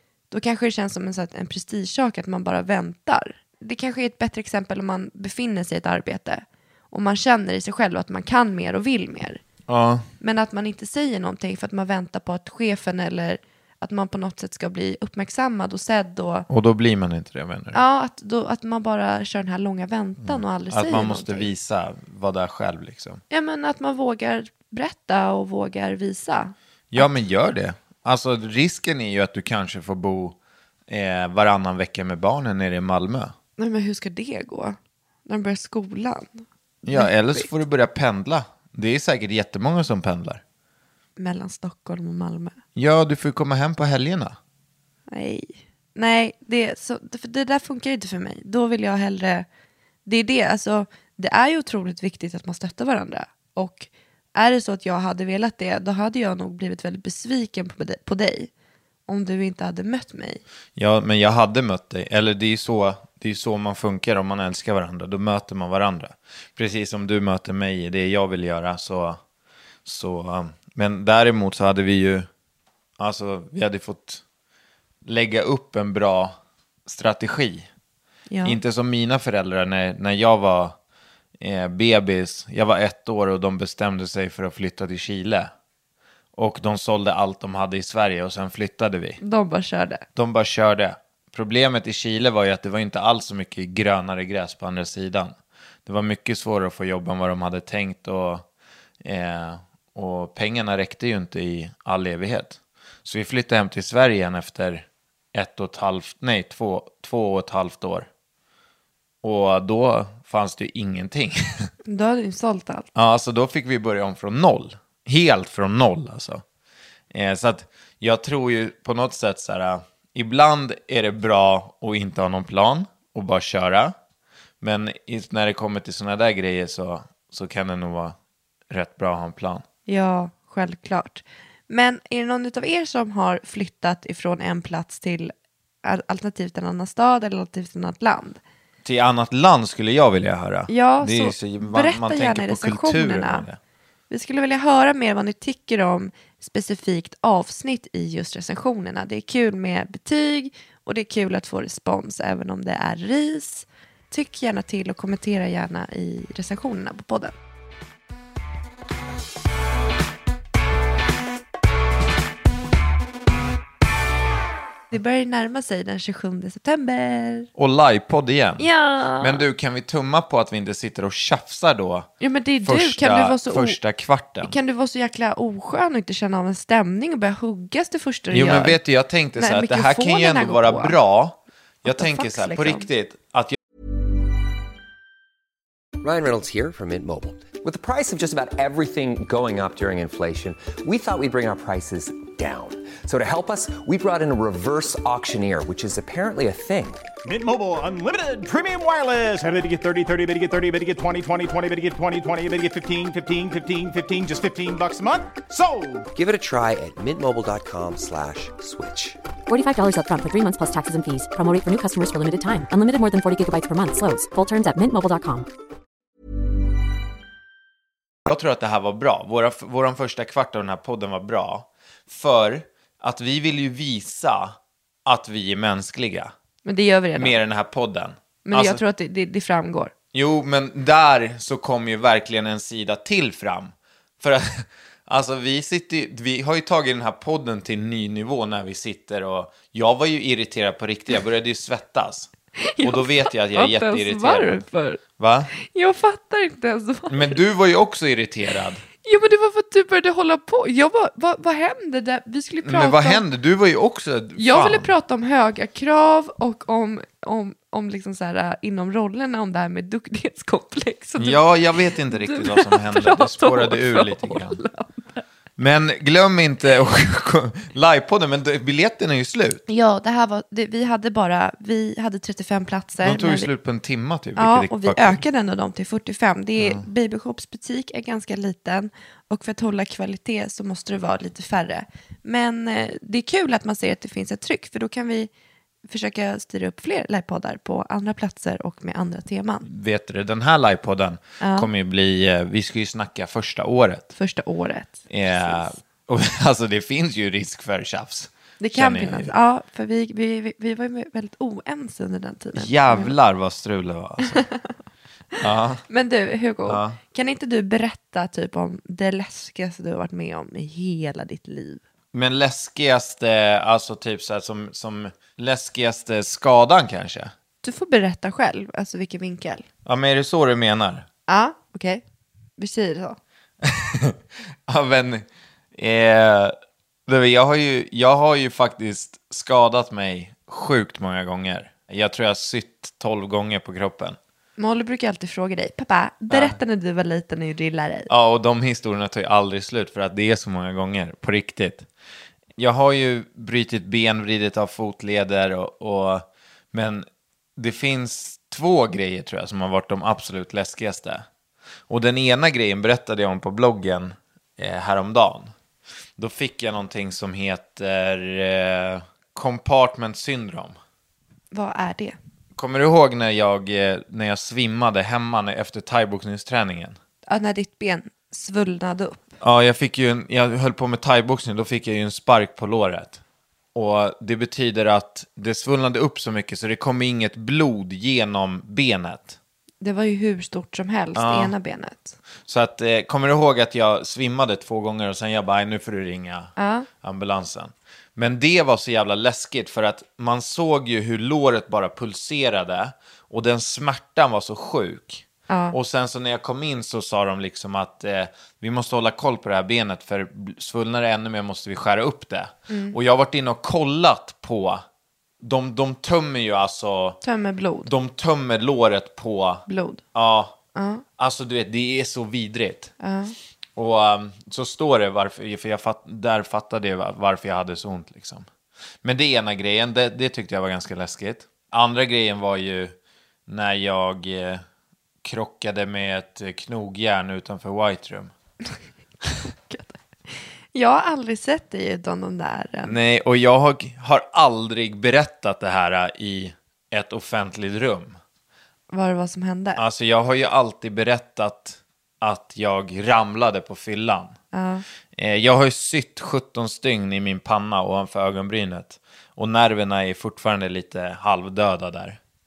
då kanske det känns som en, så att- en prestigesak att man bara väntar. Det kanske är ett bättre exempel om man befinner sig i ett arbete och man känner i sig själv att man kan mer och vill mer. Ja. Men att man inte säger någonting för att man väntar på att chefen eller att man på något sätt ska bli uppmärksammad och sedd och Och då blir man inte det, menar du? ja, att, då, att man bara kör den här långa väntan och aldrig Mm. Att säger man måste någonting. visa, vara där själv liksom. Ja men att man vågar berätta och vågar visa. Ja, men gör det. Alltså risken är ju att du kanske får bo eh, varannan vecka med barnen nere i Malmö. Nej men hur ska det gå? När de börjar skolan? Ja, eller så får du börja pendla. Det är säkert jättemånga som pendlar. Mellan Stockholm och Malmö? Ja, du får ju komma hem på helgerna. Nej. Nej, det, så, för det där funkar inte för mig. Då vill jag hellre... Det är det, alltså det är ju otroligt viktigt att man stöttar varandra. Och är det så att jag hade velat det, då hade jag nog blivit väldigt besviken på, di- på dig. Om du inte hade mött mig. Ja, men jag hade mött dig. Eller det är ju så, det är ju så man funkar om man älskar varandra. Då möter man varandra. Precis som du möter mig i det jag vill göra. Så, så, um, men däremot så hade vi ju, alltså vi hade fått lägga upp en bra strategi. Ja. Inte som mina föräldrar när, när jag var eh, bebis. Jag var ett år och de bestämde sig för att flytta till Chile. Och de sålde allt de hade i Sverige och sen flyttade vi. De bara körde. De bara körde. Problemet i Chile var ju att det var inte alls så mycket grönare gräs på andra sidan. Det var mycket svårare att få jobb än vad de hade tänkt och, eh, och pengarna räckte ju inte i all evighet. Så vi flyttade hem till Sverige igen efter ett och ett halvt, nej två, två och ett halvt år. Och då fanns det ju ingenting. Då hade du sålt allt. Ja, alltså då fick vi börja om från noll. Helt från noll alltså. Eh, så att jag tror ju på något sätt så här, eh, ibland är det bra att inte ha någon plan och bara köra. Men i, när det kommer till sådana där grejer så, så kan det nog vara rätt bra att ha en plan. Ja, självklart. Men är det någon av er som har flyttat ifrån en plats till al- alternativt en annan stad eller alternativt ett annat land? Till annat land skulle jag vilja höra. Ja, Det är ju så man- berätta man tänker gärna i på kulturen och recensionerna. det. Vi skulle vilja höra mer vad ni tycker om specifikt avsnitt i just recensionerna. Det är kul med betyg och det är kul att få respons även om det är ris. Tyck gärna till och kommentera gärna i recensionerna på podden. Det börjar ju närma sig den 27 september. Och livepodd igen. Ja. Men du, kan vi tumma på att vi inte sitter och tjafsar då? Ja, men det är du. första, Kan du vara så o- första kvarten. Kan du vara så jäkla oskön och inte känna av en stämning och börja huggas det första du Jo, gör? men vet du, jag tänkte Nej, så här, att det här kan ju mikrofonen här ändå går vara på. bra. Jag the tänker fuck, så här, på liksom? riktigt, att jag Ryan Reynolds here from Mint Mobile. With the price of just about everything going up during inflation, we thought we'd bring our prices down. So to help us, we brought in a reverse auctioneer, which is apparently a thing. Mint Mobile unlimited premium wireless. Ready to get 30, 30, bit to get 30, bit to get 20, 20, 20, bit to get 20, 20, bit to get 15, 15, 15, 15 just 15 bucks a month. Sold. Give it a try at mintmobile.com slash switch. $45 upfront for three months plus taxes and fees. Promo rate for new customers for limited time. Unlimited more than 40 gigabytes per month. Slows. Full terms at mintmobile.com. Jag tror att det här var bra. Våra, våran första kvart av den här podden var bra. För att vi vill ju visa att vi är mänskliga. Men det gör vi redan. Med den här podden. Men Alltså- jag tror att det, det, det framgår. Jo, men där så kom ju verkligen en sida till fram. För att, alltså vi sitter ju, vi har ju tagit den här podden till en ny nivå när vi sitter och jag var ju irriterad på riktigt, jag började ju svettas. Och då vet jag att jag fattar är inte ens jätteirriterad. Varför? Va? Jag fattar inte ens varför. Men du var ju också irriterad. Jo men det var för att du började hålla på. Jag bara, vad, vad hände där? Vi skulle prata Men vad om- hände? Du var ju också... Jag fan. ville prata om höga krav och om, om, om liksom så här, inom rollerna, om det här med duktighetskomplex. Så du- Ja, jag vet inte riktigt vad som hände. pratar Det om spårade ur lite grann. Men glöm inte och- livepodden, men biljetten är ju slut. Ja, det här var, det, vi hade bara, vi hade 35 platser. De tog men ju vi- slut på en timma typ. Ja, vilket är och vi fucking- ökade ändå dem till 45. Det är, Baby Shops butik är ganska liten och för att hålla kvalitet så måste det vara lite färre. Men eh, det är kul att man ser att det finns ett tryck för då kan vi försöka styra upp fler livepoddar på andra platser och med andra teman Vet du, den här livepodden kommer ju bli, eh, vi ska ju snacka första året. första året. Eh, och, alltså det finns ju risk för tjafs. Det kan känner jag finnas, ju. ja, för vi, vi, vi- vi var ju väldigt oense under den tiden. Jävlar vad strul det var. Alltså. Men du, Hugo, kan inte du berätta typ om det läskigaste du har varit med om i hela ditt liv? Men läskigaste, alltså typ så här, som, som läskigaste skadan kanske? Du får berätta själv, alltså vilken vinkel. Ja, men är det så du menar? Ja, okej. Vi säger så. Ja, men, eh, du vet, jag, har ju, jag har ju faktiskt skadat mig sjukt många gånger. Jag tror jag har sytt tolv gånger på kroppen. Molly brukar alltid fråga dig, pappa, berätta när du var liten när du drillade dig. Ja, och de historierna tar ju aldrig slut för att det är så många gånger, på riktigt. Jag har ju brutit ben, vridit av fotleder och, och men det finns två grejer tror jag som har varit de absolut läskigaste. Och den ena grejen berättade jag om på bloggen eh, häromdagen. Då fick jag någonting som heter eh, compartment syndrome. Vad är det? Kommer du ihåg när jag, eh, när jag svimmade hemma när- efter thaiboxningsträningen? Ja, när ditt ben svullnade upp. Ja, jag, fick ju en, jag höll på med thaiboxning, då fick jag ju en spark på låret. Och det betyder att det svullnade upp så mycket så det kom inget blod genom benet. Det var ju hur stort som helst, Ja. ena benet. Så att, eh, kommer du ihåg att jag svimmade två gånger och sen jag bara, "Nej, nu får du ringa Ja. ambulansen. Men det var så jävla läskigt för att man såg ju hur låret bara pulserade och den smärtan var så sjuk. Och sen så när jag kom in så sa de liksom att eh, vi måste hålla koll på det här benet för svullnar det ännu mer måste vi skära upp det. Och jag har varit inne och kollat på, de, de tömmer ju alltså, Tömmer blod. de tömmer låret på Blod. Ja. Alltså du vet, det är så vidrigt. Och um, så står det varför, för jag fatt, där fattade jag va- varför jag hade så ont liksom. Men det är ena grejen, det, det tyckte jag var ganska läskigt. Andra grejen var ju när jag eh, krockade med ett eh, knogjärn utanför White Room. Jag har aldrig sett dig utan de där. eh, Nej, och jag har- har aldrig berättat det här eh, i ett offentligt rum. Vad det var som hände. Alltså jag har ju alltid berättat att jag ramlade på fyllan. Eh, Jag har ju sytt 17 stygn i min panna ovanför ögonbrynet. Och nerverna är fortfarande lite halvdöda där.